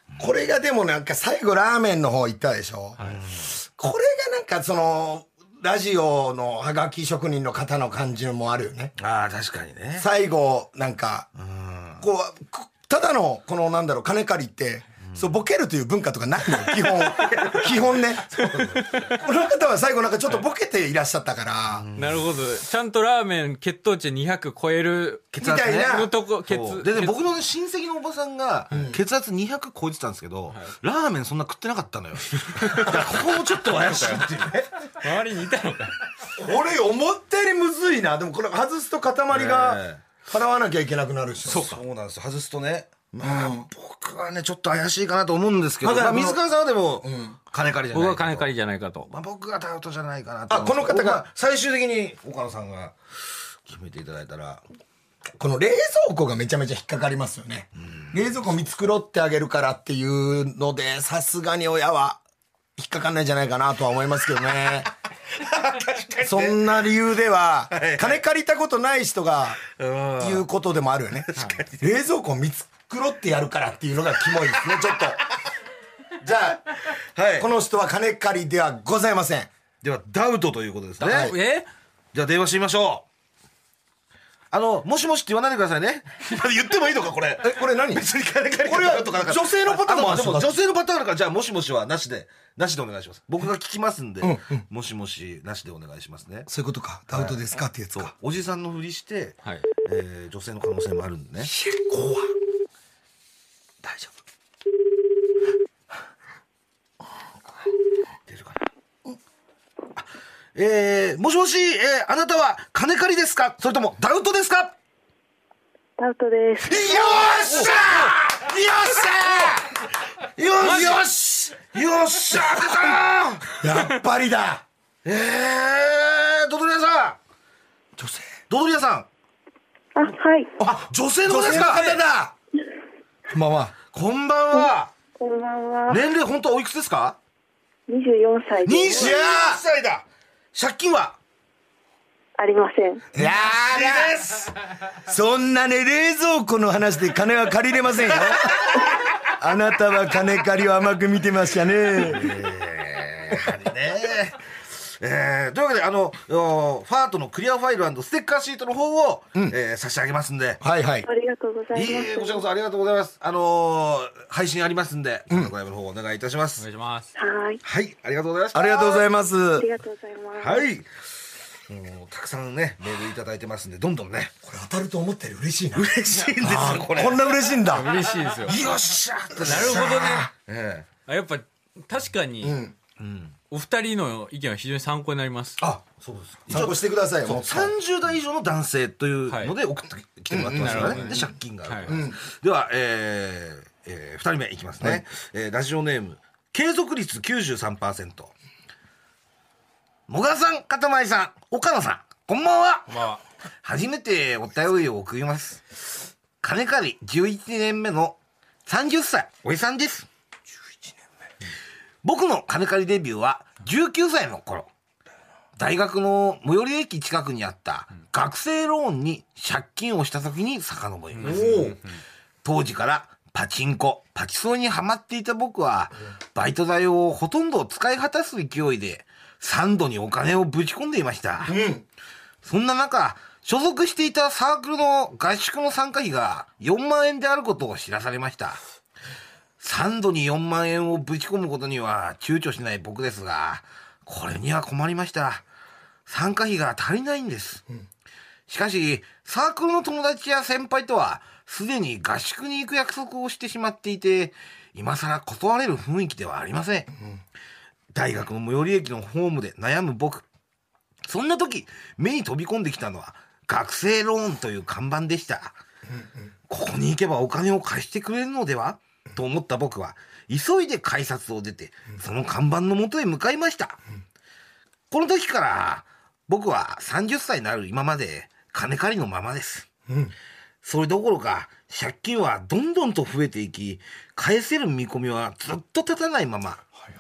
これがでもなんか最後ラーメンの方行ったでしょ、これがなんかそのラジオのハガキ職人の方の感じもあるよねああ確かにね最後なんかこうこただのこのなんだろう金借りってそうボケるという文化とかないのよ基本 基本ねこの方は最後なんかちょっとボケていらっしゃったから、なるほど。ちゃんとラーメン血糖値200超える。血圧みたいねなのとこ、血そうでね僕のね親戚のおばさんが血圧200超えてたんですけど、ラーメンそんな食ってなかった のよだからここもちょっと怪しいっていうね周りにいたのか。俺思ったよりむずいなでもこれ外すと塊がえ払わなきゃいけなくなるしそうそうなんです外すとねまあ、僕はねちょっと怪しいかなと思うんですけど、まだまあ、この水川さんはでも、金借りじゃな僕いは金借り、りじゃないかと。まあ、僕がダウトじゃないかなとあこの方が最終的に岡野さんが決めていただいたらこの冷蔵庫がめちゃめちゃ引っかかりますよね、冷蔵庫見繕ってあげるからっていうのでさすがに親は引っかかんないんじゃないかなとは思いますけど ねそんな理由では金借りたことない人が言うことでもあるよ ね冷蔵庫見繕ってやるからっていうのがキモいです ねちょっとじゃあ、はいこの人は金借りではございませんではダウトということですねえじゃあ電話してみましょうあのもしもしって言わないでくださいね 言ってもいいのかこれえこれ何別に金借りこれは女性のパターンもああるでもそうだ女性のパターンあるからじゃあもしもしはなしでなしでお願いします僕が聞きますんで、もしもしなしでお願いしますねそういうことかダウトですかってやつかおじさんのふりして、はい。えー女性の可能性もあるんでね怖っ大丈夫出るかなあえー、もしもし、えーあなたは金借りですかそれともダウトですかタウトです。よっしゃーよっしゃーよしよっしゃー出たーやっぱりだえー、ドドリアさん女性ドドリアさんあ、はい。あ、女性の方女で性すのか方だこんばんはこんばんはこんばんは。年齢本当はおいくつですか24歳で21す。歳だ借金はありません。やいいですだそんなね冷蔵庫の話で金は借りれま せんよあなたは金借りを甘く見てましたねえーやはりねえー、というわけであのおファートのクリアファイルステッカーシートの方を、えー差し上げますんではいはいありがとうございまいす。いえこちらこそありがとうございます。あのー配信ありますんで、うん、ライブの方お願いいたしまおす。願いします。はい。はい、ありがとうございました。ありがとうございますありがとうございます。はい。もうたくさんね、メールいただいてますんで、どんどんね。これ当たると思ったより嬉しいな嬉しいんですよ、これ。こんな嬉しいんだ嬉しいですよ。よっしゃなるなるほどね。えあやっぱ、確かに、お二人の意見は非常に参考になります。あえそうですか。参考してくださいよもっと30代以上の男性というので送ってきてもらってますからうんなるね。ほどで、借金があるから。はいでは、えーえー、2人目いきますね。えーラジオネーム、継続率93%。もがさん、かたまりさん、岡野さん、こんばんは。まあ、初めてお便りを送ります。金借り11年目の30歳、おじさんです。僕の金借りデビューは19歳の頃。大学の最寄り駅近くにあった学生ローンに借金をした時に遡ります。当時からパチンコ、パチソーにハマっていた僕は、バイト代をほとんど使い果たす勢いで、3度にお金をぶち込んでいました。そんな中、所属していたサークルの合宿の参加費が4万円であることを知らされました。3度に4万円をぶち込むことには躊躇しない僕ですが、これには困りました。参加費が足りないんです。しかし、サークルの友達や先輩とは、すでに合宿に行く約束をしてしまっていて、今更断れる雰囲気ではありません。大学の最寄り駅のホームで悩む僕。そんな時、目に飛び込んできたのは、学生ローンという看板でした。ここに行けばお金を貸してくれるのではと思った僕は、急いで改札を出て、その看板のもとへ向かいました。この時から、僕は30歳になる今まで、金借りのままです。それどころか、借金はどんどんと増えていき、返せる見込みはずっと立たないまま、